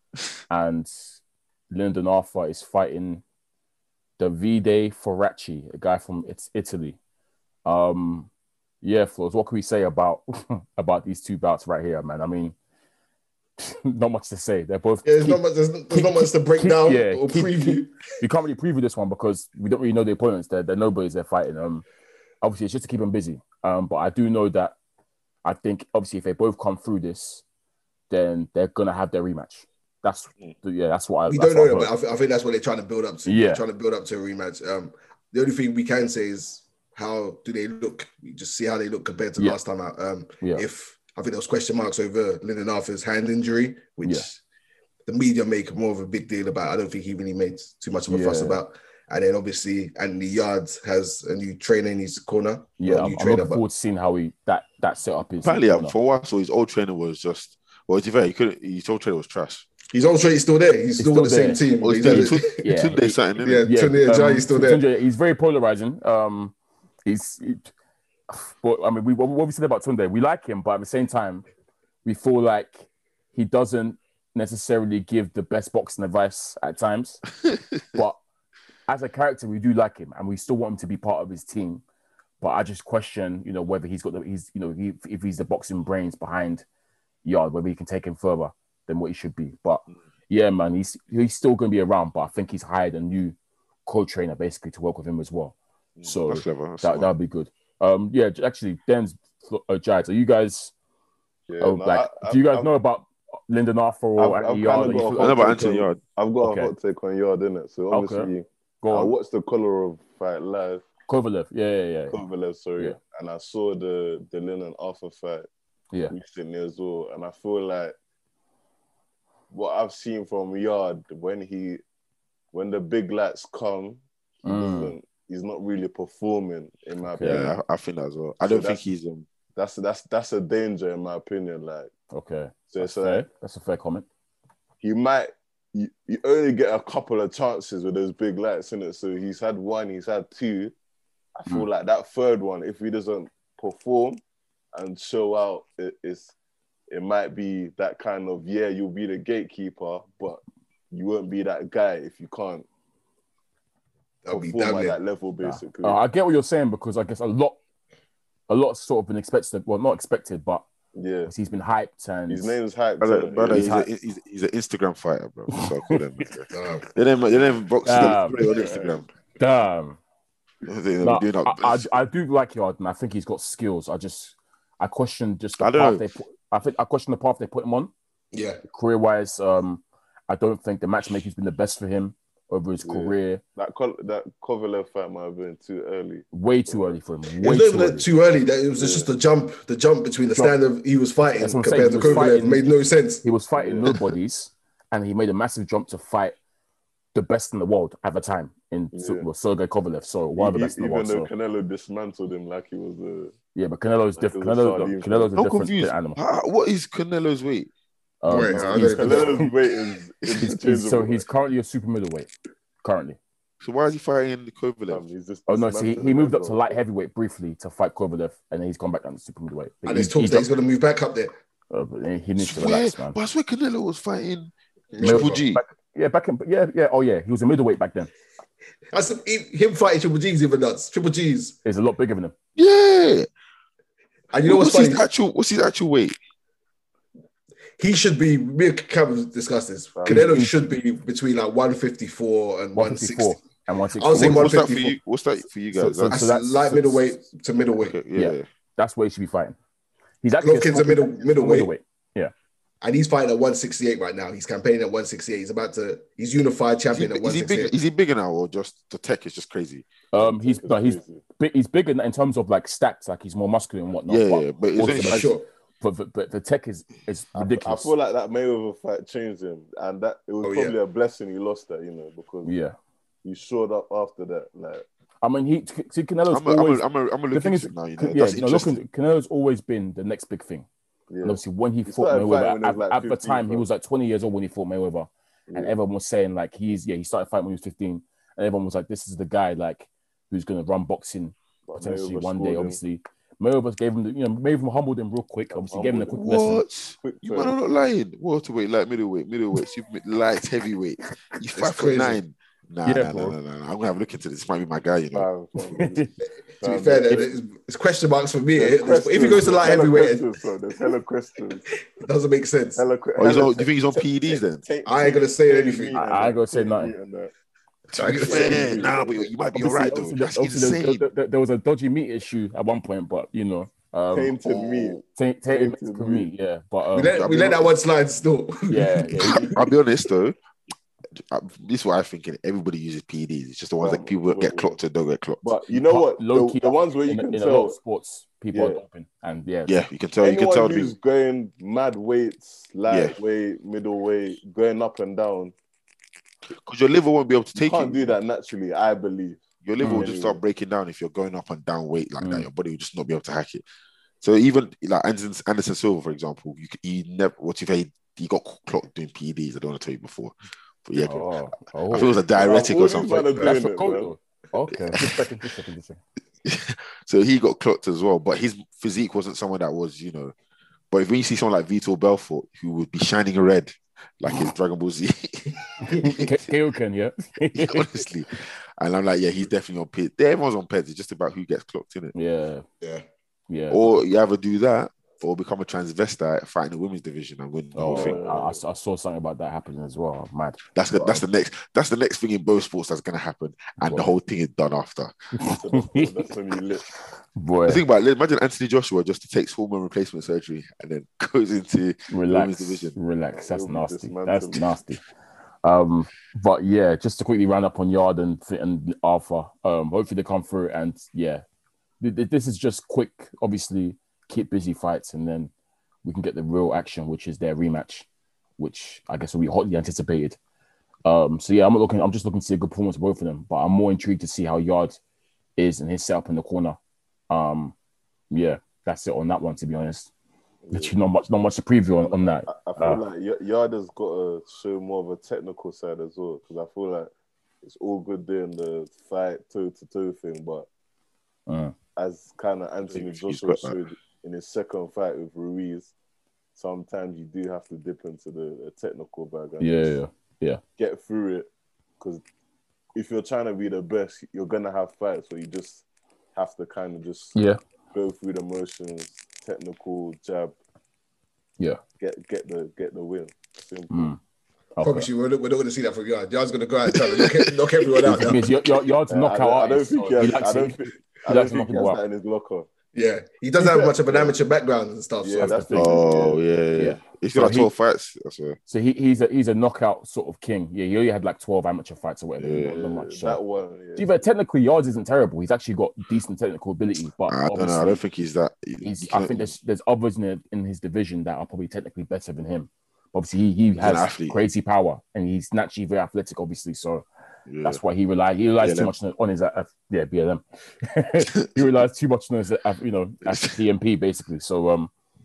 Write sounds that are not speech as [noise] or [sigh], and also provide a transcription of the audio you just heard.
and Lyndon Arthur is fighting Davide Ferracci, a guy from it's Italy. Um, yeah, Flores, what can we say about [laughs] about these two bouts right here, man? I mean, [laughs] not much to say. They're both Yeah, there's not much. There's, there's not much to break keep- down yeah, or keep- preview. you can't really preview this one because we don't really know the opponents. They're, they're nobodies they're fighting. Um, obviously, it's just to keep them busy. Um, but I do know that I think obviously if they both come through this, then they're gonna have their rematch. That's yeah, that's what I. We that's don't know, what that, I've but heard. I, thi- I think that's what they're trying to build up to. Yeah. They're trying to build up to a rematch. Um, the only thing we can say is how do they look? We just see how they look compared to Yeah. last time out. Um, Yeah. If I think there was question marks over Lyndon Arthur's hand injury, which Yeah. the media make more of a big deal about. I don't think he really made too much of a fuss Yeah. about. And then obviously Anthony Yards has a new trainer in his corner. Not yeah, a I'm, new I'm looking forward to seeing how he that that setup is. Apparently, you um, know. for a while, so his old trainer was just. Well, to be fair, he couldn't. His old trainer was trash. He's also he's still there. He's, still, still with the there. same team. Well, He's he's done at the- it. Yeah. Tunde yeah. something, yeah, innit? yeah, Tunde um, Ajayi's still there. Tunde, he's very polarizing. Um, he's, he- but I mean, we, what what we said about Tunde, we like him, but at the same time, we feel like he doesn't necessarily give the best boxing advice at [laughs] times. but as a character, we do like him, and we still want him to be part of his team. But I just question, you know, whether he's got the, he's, you know, he, if he's the boxing brains behind Yard, whether he can take him further than what he should be. But yeah, man, he's he's still going to be around, but I think he's hired a new co-trainer basically to work with him as well. So Mm, That's clever. That's that smart. that'd be good. Um, yeah, j- actually, Den's uh, Giants. Are you guys? Yeah, oh, no, like, I- do you guys I've- know about Lyndon Arthur or I've- I've Andy kinda Yard? got a I know Go, whole- about Anthony Yard. I've got Okay. a hot take on Yard in it. So Okay. obviously, I on, watched the color of fight live, Kovalev. Yeah, yeah, yeah. Kovalev, sorry, Yeah. and I saw the the Lennon Alpha fight Yeah. recently as well, and I feel like what I've seen from Yard when he when the big lights come, he Mm. doesn't, he's not really performing in my Okay. opinion. Yeah, I, I think that as well. I So don't think that's- he's um. That's that's that's a danger in my opinion. Like Okay, so, that's it's like, fair. That's a fair comment. he might you, you only get a couple of chances with those big lights in it. So he's had one, he's had two. I Hmm. feel like that third one, if he doesn't perform and show out, it, it's it might be that kind of yeah, you'll be the gatekeeper, but you won't be that guy if you can't That'll be perform at damning. that level, basically. Uh, I get what you're saying because I guess a lot, a lot's sort of been expected. Well, not expected, but yeah, he's been hyped and his name's hype. Brother, brother, he's he's, hot. a, he's, he's an Instagram fighter, [laughs] bro. So I call them. Uh, they didn't, they didn't box Ah, them on Instagram. damn. They, No, they do not. I, I, I do like Yard, and I think he's got skills. I just, I question just the I don't path know. they put. I think I question the path they put him on yeah, career wise. Um, I don't think the matchmaking's been the best for him over his Yeah. career. That Col- that Kovalev fight might have been too early. Way too early for him. it Way too was not even early. that too early. That it was just the jump, the jump between the Jump. standard he was fighting That's what I'm saying, compared to he was Kovalev fighting- made no sense. He was fighting Yeah. nobodies, and he made a massive jump to fight the best in the world at the time in Yeah. well, Sergey Kovalev. So one of the E- best in the even world. So. though Canelo dismantled him like he was the Yeah, but Canelo's different. Like, it was Canelo, Saudi- Canelo's a I'm different confused. animal. How- what is Canelo's weight? Um, Wait, I he's- don't- [laughs] Canelo's [laughs] weight is he's- interchangeable. he's- so he's currently a super middleweight. Currently. So why is he fighting Um, Kovalev? he's just Oh no, so he, he moved up to like. light heavyweight briefly to fight Kovalev, and then he's gone back down to super middleweight. But And he- there's talks he's that he's going to move back up there. not- uh, but he needs to Swear- relax, man. But I swear Canelo was fighting Middle- Triple G. Yeah, back in yeah, yeah, oh yeah, he was a middleweight back then. That's he- him fighting Triple G's even nuts. Triple G's. He's a lot bigger than him. Yeah. And you know what's what's funny? his actual? What's his actual weight? He should be. Me and Cam discussed this. Um, Right. Canelo should be between like 154 and 160. 154 and 160. I was saying What- what's that for 154. you? What's that for you So- guys? so- That's- That's that's- light so- middleweight to middleweight. okay, yeah. yeah. That's where he should be fighting. He's actually Golovkin's a middle- middleweight. And he's fighting at 168 right now. He's campaigning at 168. He's about to. He's unified Is, he, champion at is he big? 168. Is he bigger now, or just the tech is just crazy? Um, he's no, he's crazy. big, he's bigger in terms of like stats, like he's more muscular and whatnot. yeah, but, yeah, but it's also only- the- For sure. But, but, but the tech is is I- ridiculous. I feel like that Mayweather fight changed him, and that it was Oh, yeah. probably a blessing he lost that, you know, because yeah, he showed up after that. Like, I mean, he see Canelo's I'm a, I'm always a, I'm a, I'm a the look thing into is, it now. You know, yeah, that's no, look, interesting. Canelo's always been the next big thing. Yeah. And obviously, when he He fought started fighting Mayweather, when he was at, like at the 15, time he bro. was like 20 years old when he fought Mayweather, Yeah. and everyone was saying like he's yeah he started fighting when he was 15, and everyone was like this is the guy like who's gonna run boxing But potentially Mayweather one scored day. him. Obviously, Mayweather gave him the you know Mayweather humbled him real quick. Obviously, gave him a quick Humbled lesson. What? Quick You turn. man are not lying. Welterweight, light middleweight, middleweight, super mid- light heavyweight. You five foot crazy. nine. Nah, Yeah, nah, nah, bro. nah, nah, nah. I'm gonna have a look into this. This might be my guy, you know. Fam, fam. [laughs] To be Um, Fam, fair, there's- that it's, it's question marks for me. there's If if he questions, goes to light there's hella heavyweight, it questions, bro. There's hella [laughs] questions. doesn't make sense. Hella que- Oh, he's hella on, te- do you think he's on te- [laughs] PEDs then? te- I ain't gonna say te- anything. te- I- I ain't gonna say te- nothing. and that. So I can say- Yeah, nah, but you you might be Obviously- all right though. obviously- That's obviously, there- insane. there, there- there was a dodgy meat issue at one point, but you know, um, Tainted me. oh, taint, tainted tainted Mexican meat. meat, yeah. But um, we let, we let that one slide still. [laughs] [laughs] yeah, yeah, [laughs] I'll be honest though. I- This is what I think. and Everybody uses PEDs. It's just the ones that Oh, Fam, people that get wait, clocked and don't get clocked. But you know what? But low The, key, the ones where you in, can in a lot of tell sports, people are Yeah. doping, and yeah, yeah, you can tell. You anyone can tell. who's dude. going mad weights, lightweight, middleweight, going up and down, Because your liver won't be able to you take can't it. do that naturally. I believe. Your liver will just Mm. start breaking down if you're going up and down weight like that. Mm. Your body will just not be able to hack it. So even like Anderson, Anderson Silva, for example, you, c- he never. What if he, he got clocked doing PEDs? I don't want to tell you before, but yeah, Oh, I think it was a diuretic All or these men are something. doing That's it, your bro. code, though. [laughs] Okay, just checking, just checking, just checking. So he got clocked as well, but his physique wasn't someone that was, you know. But if you see someone like Vitor Belfort, who would be shining red like [laughs] his Dragon Ball Z, K- Kaoken, [laughs] yeah, [laughs] honestly, and I'm like, yeah, he's definitely on pit. Everyone's on peds. It's just about who gets clocked in it. yeah, Yeah. yeah. Or you either do that, or become a transvestite fighting the women's division and win the whole Oh, thing. I, I saw I saw something about that happening as well. Mad. That's the, that's the next that's the next thing in both sports that's gonna happen, and the Wow. whole thing is done after. So that's, [laughs] that's when you lit. Boy, The thing about it, imagine Anthony Joshua just takes hormone replacement surgery and then [laughs] goes into women's relax, division. relax. That's You'll be nasty. That's dismantled. nasty. Um, but yeah, just to quickly round up on Yard and and Alpha. Um, hopefully they come through and yeah, Th- th- this is just quick. Obviously, keep busy fights and then we can get the real action, which is their rematch, which I guess will be hotly anticipated. Um, so yeah, I'm not looking. I'm just looking to see a good performance from both of them, but I'm more intrigued to see how Yard is and his setup in the corner. Um, yeah, that's it on that one. To be honest, literally not much, not much to preview on, on that. I, I feel Uh. like Y- Yada's got to show more of a technical side as well because I feel like it's all good doing the fight toe to toe thing, but Mm. as kind of Anthony He's- he's Joshua got that. showed in his second fight with Ruiz, sometimes you do have to dip into the, the technical bag and Yeah, just yeah, get through it because if you're trying to be the best, you're gonna have fights where you just have to kind of just yeah. go through the motions, technical jab. Yeah. Get get the get the win. Simple. Mm. Promise you, we're not, we're not going to see that from Yard. Yard's going to go out and try to knock, it- knock [laughs] everyone out. Now. Because your, your, [laughs] your Uh, knockout I, don't, I don't artist, think he he has, likes I it. don't think He I don't likes think he knocking has people that in his locker. Yeah, he doesn't have much of an amateur background and stuff. Yeah, so that's the thing. the Oh yeah, yeah. Yeah. He's So got like he- twelve fights. That's a, So he, he's a he's a knockout sort of king. Yeah, he only had like twelve amateur fights or whatever. Yeah, not, not much. So. that one. Yeah. Even technically, yards isn't terrible. He's actually got decent technical ability, but I don't know. I obviously, don't think he's that. you- you he's, I cannot- think there's there's others in, the, in his division that are probably technically better than him. Obviously, he, he an has athlete. crazy power and he's naturally very athletic. Obviously, so yeah. That's why he relied. He relies too BLM. much on, on his uh, yeah BLM. [laughs] he relies too much on his uh, you know as DMP basically. So um